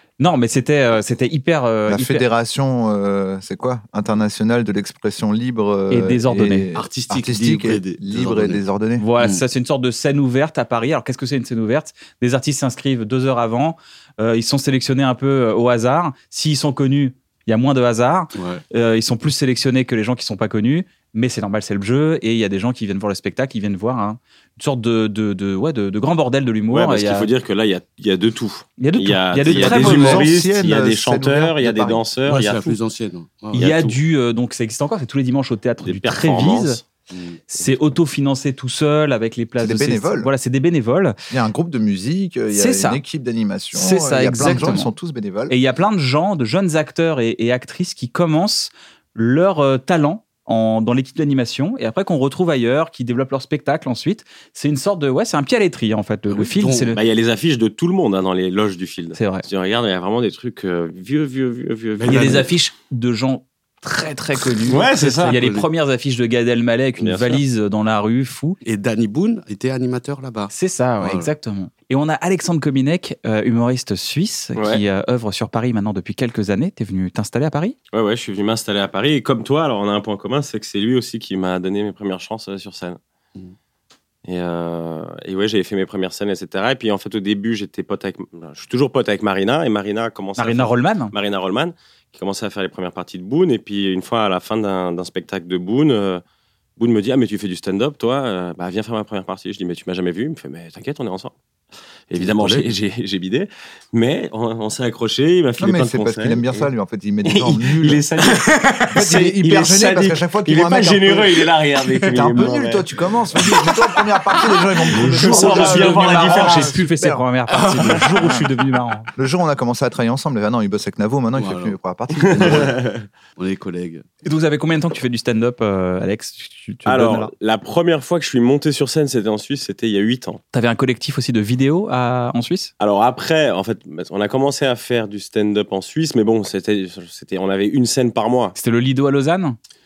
Non, mais c'était euh, c'était hyper. euh, la hyper- fédération, euh, c'est quoi Internationale de l'expression libre euh, Et désordonnée. Artistique, artistique libre et et dé- libre et désordonnée. désordonnée. Voilà, Mm. ça c'est une sorte de scène ouverte à Paris. Alors qu'est-ce que c'est une scène ouverte Des artistes s'inscrivent deux heures avant. euh, ils sont sélectionnés un peu euh, au hasard. S'ils sont connus, il y a moins de hasard. Ouais. Euh, ils sont plus sélectionnés que les gens qui sont pas connus. Mais c'est normal, c'est le jeu. Et il y a des gens qui viennent voir le spectacle, ils viennent voir un- une sorte de, de, de- ouais, de, de grand bordel de l'humour. Ouais, parce il, y a, qu'il faut dire que là, il y a, il y a de tout. il y a de tout. Il y a, de il y a très euh, des beaux moments. humoristes, il y a anciennes des scènes ouvertes chanteurs, il y a de des Paris. danseurs, Ouais, il y c'est a la tout. plus ancienne. hein. ouais. Ouais. Il Il y y a tout. du euh, donc ça existe encore, c'est tous les dimanches au théâtre des du Trévise. performances. Mm. C'est autofinancé tout seul avec les places C'est des de ces- bénévoles. Voilà, c'est des bénévoles Il y a un groupe de musique, euh, il y a C'est une ça. équipe d'animation. C'est euh, ça, Il y a plein de gens exactement. qui sont tous bénévoles. et il y a plein de gens, de jeunes acteurs et, et actrices qui commencent leur euh, talent en, dans l'équipe d'animation et après qu'on retrouve ailleurs, qui développent leur spectacle ensuite. C'est une sorte de ouais, c'est un pied à l'étrier en fait. Le, Ah le oui, film, donc, c'est le- Bah, il y a les affiches de tout le monde hein, dans les loges du field. c'est vrai. Si on regarde, il y a vraiment des trucs euh, vieux, vieux, vieux, vieux. Mais Il y a vieux. des affiches de gens très très connus. Ouais, c'est ça. Il y a les connu. premières affiches de Gad Elmaleh avec une Bien sûr. valise dans la rue, fou. Et Danny Boone était animateur là-bas. C'est ça, ouais, Voilà. exactement. Et on a Alexandre Kominek, euh, humoriste suisse, Ouais. qui euh, œuvre sur Paris maintenant depuis quelques années. T'es venu t'installer à Paris Ouais, ouais, je suis venu m'installer à Paris. Et comme toi, alors on a un point commun, c'est que c'est lui aussi qui m'a donné mes premières chances euh, sur scène. Mm. Mhm. Et, euh, et ouais, j'avais fait mes premières scènes, etc. Et puis en fait, au début, j'étais pote avec. Je suis toujours pote avec Marina. Et Marina a commencé. à Marina faire- Rollman Marina Rollman, qui commençait à faire les premières parties de Boone. Et puis, une fois, à la fin d'un d'un spectacle de Boone, euh, Boone me dit Ah, mais tu fais du stand-up, toi Euh, Bah, viens faire ma première partie. Je dis Mais tu m'as jamais vu Il me fait Mais t'inquiète, on est ensemble. Évidemment, j'ai j'ai- j'ai bidé, mais on, on s'est accroché. Il m'a Non, filé mais plein de c'est parce qu'il conseils. aime bien ça, lui. En fait, il met des gens nuls. Il est sadique. En fait, il est il hyper est gêné parce sadique. qu'à chaque fois qu'il Il voit est un pas mec. un peu- généreux, il est là, regardez. T'es un peu nul, toi, tu commences. Vas-y, mets-toi en première partie, les gens, ils vont me- Je me sens prendre, que je viens euh, voir la le- différence. ah, J'ai pu faire ses super. premières parties le jour où je suis devenu marrant. Le jour où on a commencé à travailler ensemble, ah non, il bosse avec Navo, maintenant il fait Voilà. plus les premières parties. On est collègues. Et donc, vous avez combien de temps que tu fais du stand-up, euh, Alex Tu- tu- tu le donnes, Alors, la première fois que je suis monté sur scène, c'était en Suisse, c'était il y a 8 ans. T'avais un collectif aussi de vidéos à- en Suisse Alors après, en fait, on a commencé à faire du stand-up en Suisse, mais bon, c'était, c'était, on avait une scène par mois. C'était le Lido à Lausanne,